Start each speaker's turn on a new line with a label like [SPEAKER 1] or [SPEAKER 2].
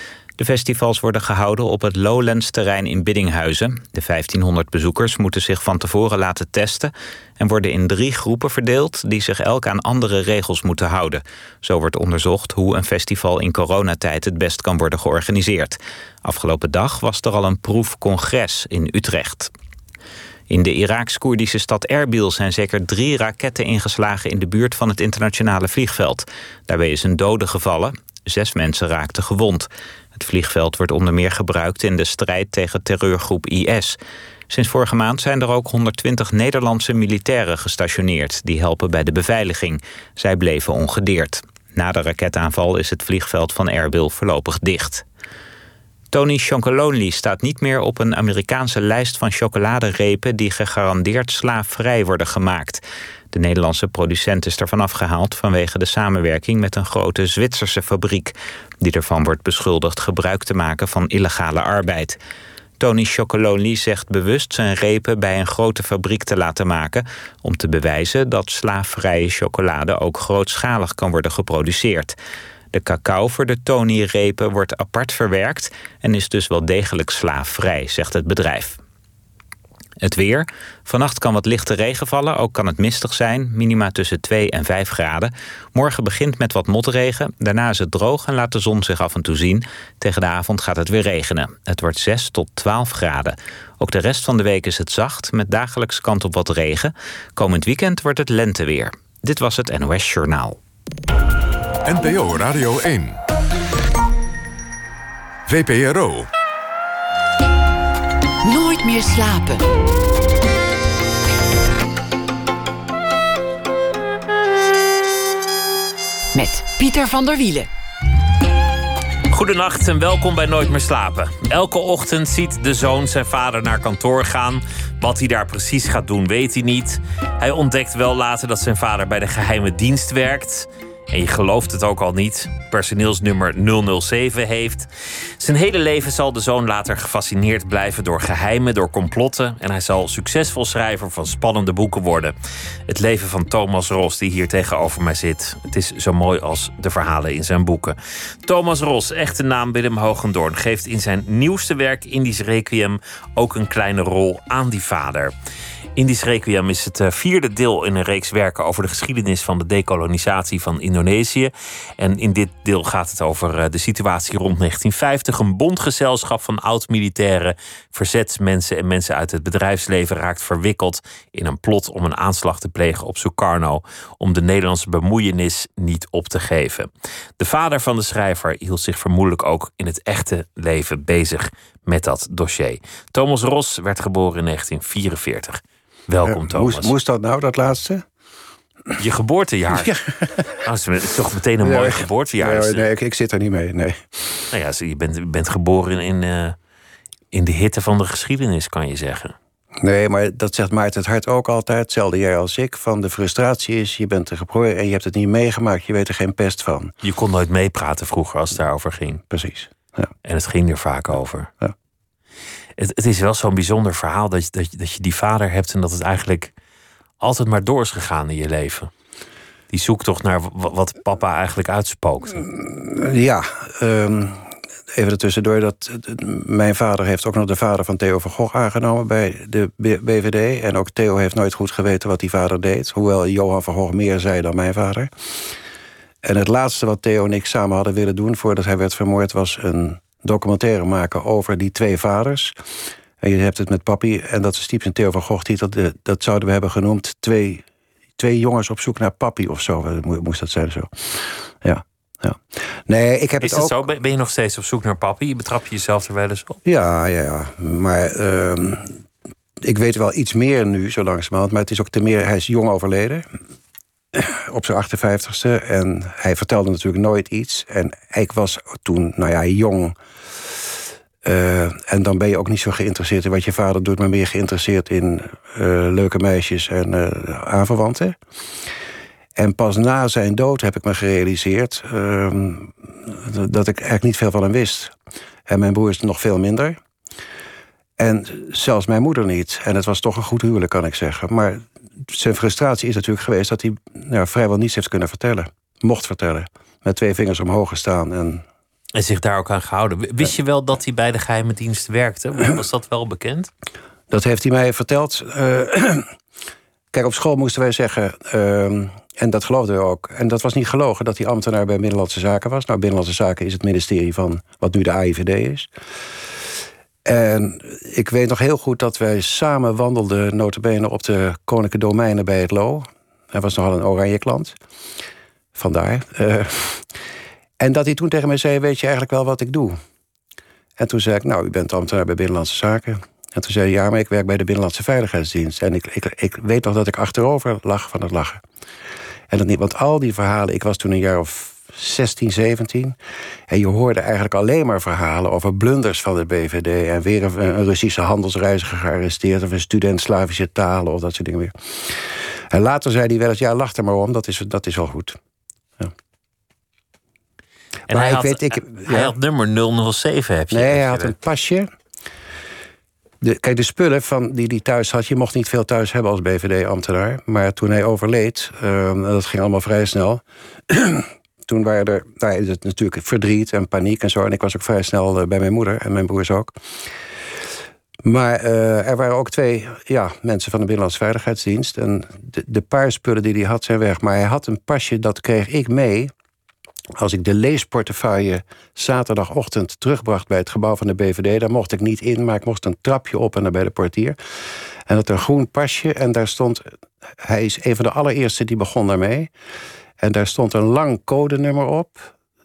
[SPEAKER 1] De festivals worden gehouden op het Lowlands-terrein in Biddinghuizen. De 1500 bezoekers moeten zich van tevoren laten testen... en worden in drie groepen verdeeld die zich elk aan andere regels moeten houden. Zo wordt onderzocht hoe een festival in coronatijd het best kan worden georganiseerd. Afgelopen dag was er al een proefcongres in Utrecht. In de Iraaks-Koerdische stad Erbil zijn zeker drie raketten ingeslagen in de buurt van het internationale vliegveld. Daarbij is een dode gevallen. Zes mensen raakten gewond. Het vliegveld wordt onder meer gebruikt in de strijd tegen terreurgroep IS. Sinds vorige maand zijn er ook 120 Nederlandse militairen gestationeerd... die helpen bij de beveiliging. Zij bleven ongedeerd. Na de raketaanval is het vliegveld van Erbil voorlopig dicht. Tony Chocolonely staat niet meer op een Amerikaanse lijst van chocoladerepen... die gegarandeerd slaafvrij worden gemaakt. De Nederlandse producent is ervan afgehaald vanwege de samenwerking met een grote Zwitserse fabriek, die ervan wordt beschuldigd gebruik te maken van illegale arbeid. Tony Chocolonely zegt bewust zijn repen bij een grote fabriek te laten maken om te bewijzen dat slaafvrije chocolade ook grootschalig kan worden geproduceerd. De cacao voor de Tony-repen wordt apart verwerkt en is dus wel degelijk slaafvrij, zegt het bedrijf. Het weer. Vannacht kan wat lichte regen vallen, ook kan het mistig zijn. Minima tussen 2 en 5 graden. Morgen begint met wat motregen. Daarna is het droog en laat de zon zich af en toe zien. Tegen de avond gaat het weer regenen. Het wordt 6 tot 12 graden. Ook de rest van de week is het zacht, met dagelijks kant op wat regen. Komend weekend wordt het lenteweer. Dit was het NOS Journaal.
[SPEAKER 2] NPO Radio 1. VPRO.
[SPEAKER 3] Nooit meer slapen. Met Pieter van der Wielen.
[SPEAKER 4] Goedenacht en welkom bij Nooit meer slapen. Elke ochtend ziet de zoon zijn vader naar kantoor gaan. Wat hij daar precies gaat doen, weet hij niet. Hij ontdekt wel later dat zijn vader bij de geheime dienst werkt. En je gelooft het ook al niet, personeelsnummer 007 heeft. Zijn hele leven zal de zoon later gefascineerd blijven door geheimen, door complotten. En hij zal succesvol schrijver van spannende boeken worden. Het leven van Thomas Ros, die hier tegenover mij zit. Het is zo mooi als de verhalen in zijn boeken. Thomas Ros, echte naam Willem Hogendoorn, geeft in zijn nieuwste werk Indisch Requiem ook een kleine rol aan die vader. Indisch Requiem is het eh, vierde deel in een reeks werken over de geschiedenis van de dekolonisatie van Indonesië. En in dit deel gaat het over eh, de situatie rond 1950. Een bondgezelschap van oud-militairen, verzetsmensen en mensen uit het bedrijfsleven raakt verwikkeld in een plot om een aanslag te plegen op Sukarno. Om de Nederlandse bemoeienis niet op te geven. De vader van de schrijver hield zich vermoedelijk ook in het echte leven bezig met dat dossier. Thomas Ros werd geboren in 1944. Welkom, Thomas.
[SPEAKER 5] Moest, moest dat nou, dat laatste?
[SPEAKER 4] Je geboortejaar. Ja. Oh, het is toch meteen een mooi geboortejaar.
[SPEAKER 5] Nee, nee ik, ik, zit er niet mee. Nee.
[SPEAKER 4] Nou ja, je bent, bent geboren in, uh, in de hitte van de geschiedenis, kan je zeggen.
[SPEAKER 5] Nee, maar dat zegt Maarten het Hart ook altijd. Hetzelfde jij als ik. Van de frustratie is, je bent er geboren en je hebt het niet meegemaakt. Je weet er geen pest van.
[SPEAKER 4] Je kon nooit meepraten vroeger als het daarover ging.
[SPEAKER 5] Precies.
[SPEAKER 4] Ja. En het ging er vaak over. Ja. Het, is wel zo'n bijzonder verhaal dat je, dat, dat je die vader hebt en dat het eigenlijk altijd maar door is gegaan in je leven. Die zoektocht naar wat papa eigenlijk uitspookt.
[SPEAKER 5] Ja, um, even ertussendoor. Dat, mijn vader heeft ook nog de vader van Theo van Gogh aangenomen bij de BVD. En ook Theo heeft nooit goed geweten wat die vader deed. Hoewel Johan van Gogh meer zei dan mijn vader. En het laatste wat Theo en ik samen hadden willen doen voordat hij werd vermoord was een documentaire maken over die twee vaders. En je hebt het met papi, en dat is typisch een Theo van Gogh titel, dat zouden we hebben genoemd twee, twee jongens op zoek naar papi of zo. Moest dat zijn zo. Ja. Ja. Nee, ik heb
[SPEAKER 4] is
[SPEAKER 5] het ook...
[SPEAKER 4] zo? Ben je nog steeds op zoek naar papi? Je betrap je jezelf er wel eens op?
[SPEAKER 5] Ja, ja, ja. Maar uh, ik weet wel iets meer nu, zo langzamerhand. Maar het is ook te meer... Hij is jong overleden op zijn 58ste. En hij vertelde natuurlijk nooit iets. En ik was toen, nou ja, jong. Uh, en dan ben je ook niet zo geïnteresseerd in wat je vader doet, maar meer geïnteresseerd in uh, leuke meisjes en uh, aanverwanten. En pas na zijn dood heb ik me gerealiseerd ehm, dat ik eigenlijk niet veel van hem wist. En mijn broer is nog veel minder. En zelfs mijn moeder niet. En het was toch een goed huwelijk, kan ik zeggen. Maar zijn frustratie is natuurlijk geweest dat hij nou, vrijwel niets heeft kunnen vertellen. Mocht vertellen. Met twee vingers omhoog gestaan. En,
[SPEAKER 4] en zich daar ook aan gehouden. Wist je wel dat hij bij de geheime dienst werkte? Was dat wel bekend?
[SPEAKER 5] Dat heeft hij mij verteld. Uh, kijk, op school moesten wij zeggen. Uh, en dat geloofden we ook. En dat was niet gelogen dat hij ambtenaar bij Binnenlandse Zaken was. Nou, Binnenlandse Zaken is het ministerie van wat nu de AIVD is. En ik weet nog heel goed dat wij samen wandelden, notabene op de Koninklijke Domeinen bij het Lo. Hij was nogal een oranje klant. Vandaar. Uh, en dat hij toen tegen mij zei, weet je eigenlijk wel wat ik doe? En toen zei ik, nou, u bent ambtenaar bij Binnenlandse Zaken. En toen zei hij, ja, maar ik werk bij de Binnenlandse Veiligheidsdienst. En ik, ik, ik weet nog dat ik achterover lag van het lachen. En dat niet, want al die verhalen, ik was toen een jaar of 16, 17. En je hoorde eigenlijk alleen maar verhalen over blunders van de BVD. En weer een, Russische handelsreiziger gearresteerd. Of een student Slavische talen of dat soort dingen meer. En later zei hij wel eens: ja, lach er maar om, dat is, dat is wel goed. Ja.
[SPEAKER 4] En maar hij, ik had, weet, ik, hij had nummer 007, heb je?
[SPEAKER 5] Nee, hij had een pasje. De, kijk, de spullen van die hij thuis had, je mocht niet veel thuis hebben als BVD-ambtenaar. Maar toen hij overleed, uh, dat ging allemaal vrij snel toen waren er nou, het natuurlijk verdriet en paniek en zo. En ik was ook vrij snel eh, bij mijn moeder en mijn broers ook. Maar uh, er waren ook twee ja, mensen van de Binnenlandse Veiligheidsdienst. En de, de paar spullen die hij had zijn weg. Maar hij had een pasje, dat kreeg ik mee. Als ik de leesportefeuille zaterdagochtend terugbracht bij het gebouw van de BVD, daar mocht ik niet in, maar ik mocht een trapje op en naar bij de portier. En dat een groen pasje en daar stond. Hij is een van de allereerste die begon daarmee. En daar stond een lang codenummer op,